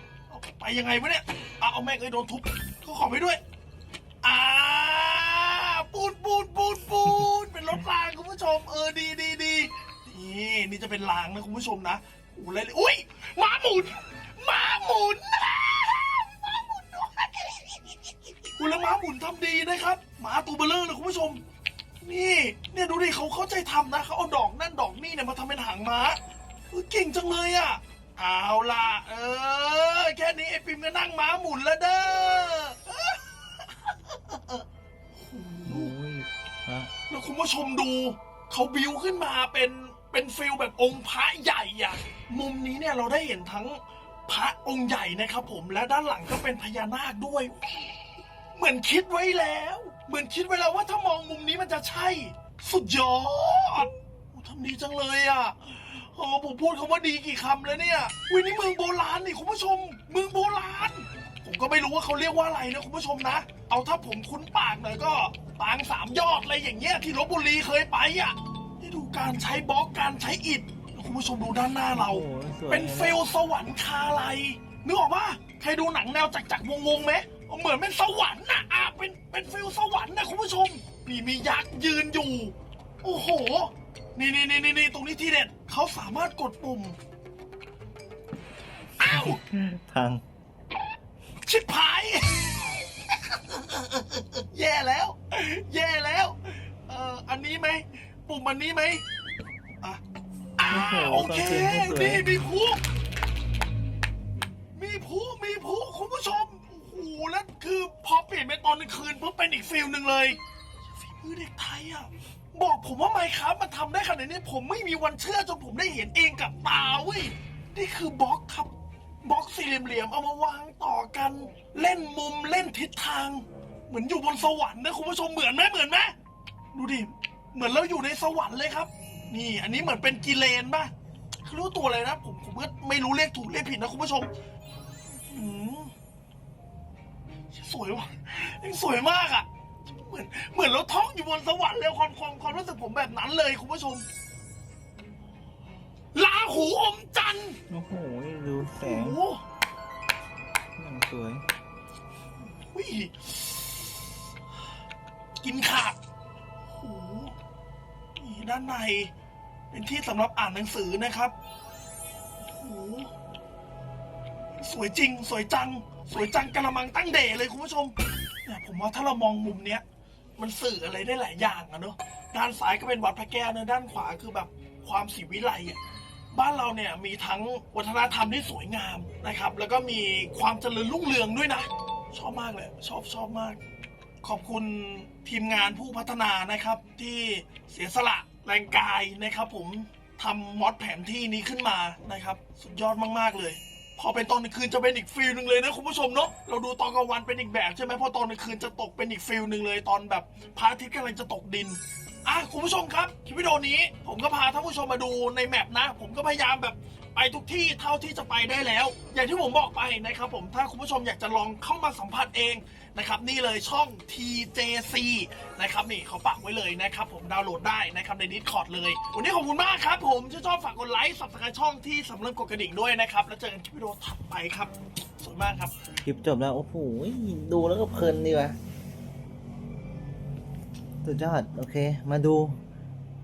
เอาไปยังไงวะเนี่ยเอาเอาแม่งเลยโดนทุบเขาขอไปด้วย อ่าปูนปูนปูนปูนเป็นรถรางคุณผู้ชม เออดีดีดี นี่นี่จะเป็นรางนะคุณผู้ชมนะโอ้เลยอุ้ยหมาหมุนหมาหมุนหมาหมุนด้วยอุยแล้วหมาหมุนทำดีนะครับหมาตัวเบลเลอร์เลยคุณผู้ชม นี่เนี่ยดูดิเขาเข้าใจทำนะเขาเอาดอกนั่นดอกนี่เนี่ยมาทำเป็นหางม้าเออเก่งจังเลยอะเอาล่ะ เออ แค่นี้ไอ้ปิมก็นั่งม้าหมุนแล้วเด้อโอ้ยฮะแล้วคุณผู้ชมดู เขาบิวขึ้นมาเป็น เป็นฟิลแบบองค์พระใหญ่อะมุมนี้เนี่ยเราได้เห็นทั้งพระองค์ใหญ่นะครับผมและด้านหลังก็เป็นพญานาคด้วย เหมือนคิดไว้แล้ว เหมือนคิดไว้แล้วว่าถ้ามองมุมนี้มันจะใช่ สุดยอดโอ้ทำดีจังเลยอะอ๋อผมพูดคำว่าดีกี่คำแล้วเนี่ยวินี่เมืองโบราณนี่คุณผู้ชม เมืองโบราณ ผมก็ไม่รู้ว่าเขาเรียกว่าอะไรนะคุณผู้ชมนะ เอาถ้าผมคุ้นปากหน่อยก็ปางสามยอดอะไรอย่างเงี้ยที่ลบบุรีเคยไปอะ นี่ดูการใช้บล็อกการใช้อิฐแล้วคุณผู้ชมดูด้านหน้าเรา โอ้ยสวย เป็นฟิลสวรรค์คาไลนึกออกปะใครดูหนังแนวจักรจักรวงวงๆไหมเหมือนเป็นสวรรค์นะอะเป็นเป็นฟิลสวรรค์นะคุณผู้ชมนี่มียักษ์ยืนอยู่ โอ้โห นี่นี่นี่นี่ตรงนี้ที่เด็ดเขาสามารถกดปุ่มอ้าว พัง ชิบหาย แย่แล้ว แย่แล้ว เอ่อ อันนี้ไหม ปุ่มอันนี้ไหมอะอ่าโอ้โอโหเคตอนคืนก็สวยนี่มีผู้ มีผู้ มีผู้คุณผู้ชม โอ้โห แล้วคือพอเปลี่ยนเป็นตอนกลางคืนปุ๊บเป็นอีกฟิลหนึ่งเลยฝีมือเด็กไทยอะ บอกผมว่าไมค์ครับมันทำได้ขนาดนี้ผมไม่มีวันเชื่อจนผมได้เห็นเองกับตาเว้ย นี่คือบล็อกครับ บล็อกสี่เหลี่ยมๆเอามาวางต่อกัน เล่นมุมเล่นทิศทาง เหมือนอยู่บนสวรรค์นะคุณผู้ชมเหมือนไหมเหมือนไหมดูดิ เหมือนเราอยู่ในสวรรค์เลยครับ นี่อันนี้เหมือนเป็นกิเลนป่ะคือรู้ตัวเลยนะผมผมก็ไม่รู้เลขถูกเลขผิดนะคุณผู้ชมอืมสวยว่ะสวยมากอะ เหมือนเหมือนเราท่องอยู่บนสวรรค์เลยความความความรู้สึกผมแบบนั้นเลยคุณผู้ชมลาหูอมจันทร์โอ้โหดูแสโอ้งโหอย่างสวยอุ๊ยกินขาดโอ้โหนี่ด้านใน เป็นที่สำหรับอ่านหนังสือนะครับโอ้โหสวยจริง สวยจัง สวยจังกระมังตั้งเดเลยคุณผู้ชมเนี่ยผมว่าถ้าเรามองมุมเนี้ย มันสื่ออะไรได้หลายอย่างอะเนอะด้านซ้ายก็เป็นวัดพระแก้วเนอะด้านขวาคือแบบความศรีวิไลอะบ้านเราเนี่ยมีทั้งวัฒนธรรมที่สวยงามนะครับ แล้วก็มีความเจริญรุ่งเรืองด้วยนะ ชอบมากเลยชอบชอบมาก ขอบคุณทีมงานผู้พัฒนานะครับ ที่เสียสละ แรงกายนะครับผมทำมอดแผนที่นี้ขึ้นมานะครับ สุดยอดมากๆเลย พอเป็นตอนกลางคืนจะเป็นอีกฟิลหนึ่งเลยนะคุณผู้ชมเนาะเราดูตอนกลางวันเป็นอีกแบบใช่ไหมพอตอนกลางคืนจะตกเป็นอีกฟิลหนึ่งเลย ตอนแบบพระอาทิตย์กำลังจะตกดินอะคุณผู้ชมครับคลิปวิดีโอนี้ผมก็พาท่านผู้ชมมาดูในแมปนะ ผมก็พยายามแบบ ไปทุกที่เท่าที่จะไปได้แล้ว อย่างที่ผมบอกไปนะครับผมถ้าคุณผู้ชมอยากจะลองเข้ามาสัมผัสเองนะครับนี่เลยช่อง TJC นะครับนี่เขาปักไว้เลยนะครับผมดาวน์โหลดได้นะครับใน Discord เลย วันนี้ขอบคุณมากครับผมถ้าชอบฝากกดไลค์ subscribe ช่องที่สำเร็จกดกระดิ่งด้วยนะครับ แล้วเจอกันคลิปวิดีโอถัดไปครับสวยมากครับ คลิปจบแล้ว โอ้โหดูแล้วก็เพลินดีวะสุดยอด โอเค มาดู